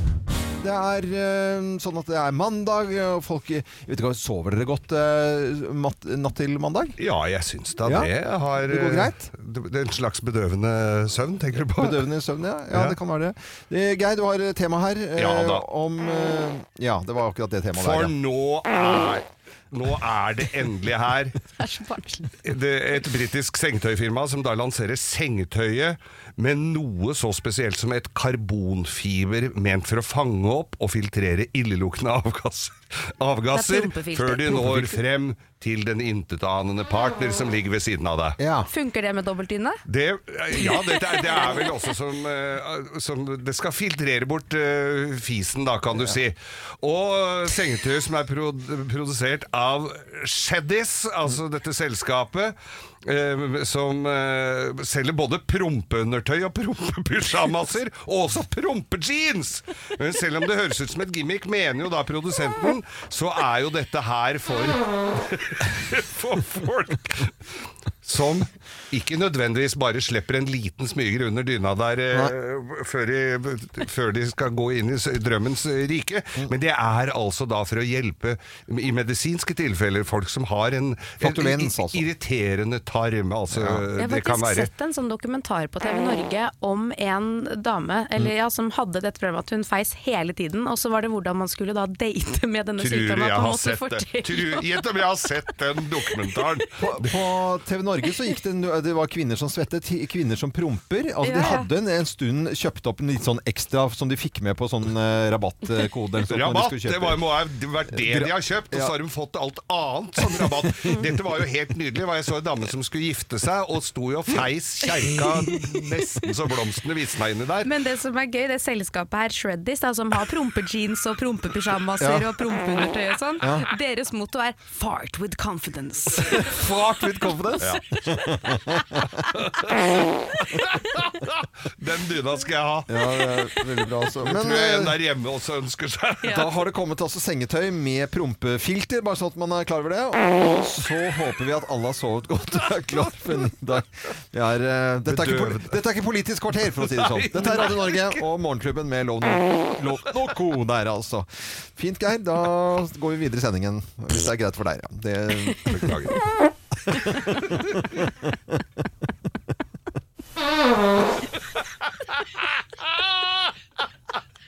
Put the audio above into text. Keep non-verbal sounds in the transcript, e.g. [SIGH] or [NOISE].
Det er eh, sånn at det er mandag, og folk jeg vet ikke, hva, Sover dere godt eh, matt, natt til mandag? Ja, jeg syns da Ja, det. Jeg har, det går greit. eh, Det er en slags bedøvende søvn, tenker du på? Bedøvende søvn, ja. ja. Ja. Det kan være det. Eh, Geir, du har tema her eh, Ja da. om eh, Ja, det var akkurat det temaet For der. nå er Nå er det endelig her. [LAUGHS] Det er så barnslig. det, et britisk sengetøyfirma som da lanserer sengetøyet med noe så spesielt som et karbonfiber ment for å fange opp og filtrere illeluktende avgasser, Det avgasser er prompefilter. før de når frem til den intetanende partner som ligger ved siden av deg. Ja. Funker det med dobbeltdyne? Det, ja, det, det, er, det er vel også som, eh, som Det skal filtrere bort eh, fisen, da, kan du si. Og sengetøy som er pro produsert av Sheddis, altså dette selskapet. eh, som eh, selger både prompeundertøy og prompepysjamaser, og også prompejeans! Men selv om det høres ut som et gimmick, mener jo da produsenten, så er jo dette her for for folk som ikke nødvendigvis bare slipper en liten smyger under dyna der eh, før, de, før de skal gå inn i s- drømmens eh, rike. Men det er altså da for å hjelpe i medisinske tilfeller folk som har en, en Flatulens, altså. irriterende tarm. Altså, Jeg har det kan faktisk være sett en sånn dokumentar på TV Norge om en dame Mm. eller, ja, som hadde dette problemet at hun feis hele tiden, og så var det hvordan man skulle da date med denne Tror jeg sykdommen. at man har måtte sett det. fortelle Tror, gjett om jeg har sett den dokumentaren! På, på TV Norge så gikk det Det var kvinner som svettet, ti- kvinner som promper. Altså De Ja, ja. hadde en, en stund kjøpt opp en litt sånn ekstra som de fikk med på sånn eh, rabattkode. eller sånt når de Rabatt! skulle kjøpe. Det var, må ha vært det de har kjøpt, og så har de fått alt annet som rabatt. Dette var jo helt nydelig. hva Jeg så en dame som skulle gifte seg, og sto jo og feis kjerka nesten så blomstene visna inni der. Men det som er gøy, det selskapet her, Shreddis, da, som har prompejeans og prompepysjamaser Ja. og prompeundertøy og sånn, deres motto er 'fart with confidence'. Fart with confidence! [LAUGHS] Den dyna skal jeg ha. Ja, det er veldig bra altså. Men Tror jeg en eh, der hjemme også ønsker seg. da har det kommet altså sengetøy med prompefilter, bare sånn at man er klar over det. Og så håper vi at alle har sovet godt og er klar for en ny dag. Det er, eh, dette, er ikke, poli- dette er ikke Politisk kvarter, for å si det sånn. Dette er Radio Norge og Morgenklubben med Lov No- Lov Noco der, altså. Fint, Geir. Da går vi videre i sendingen. Hvis det er greit for deg, ja. Det Beklager.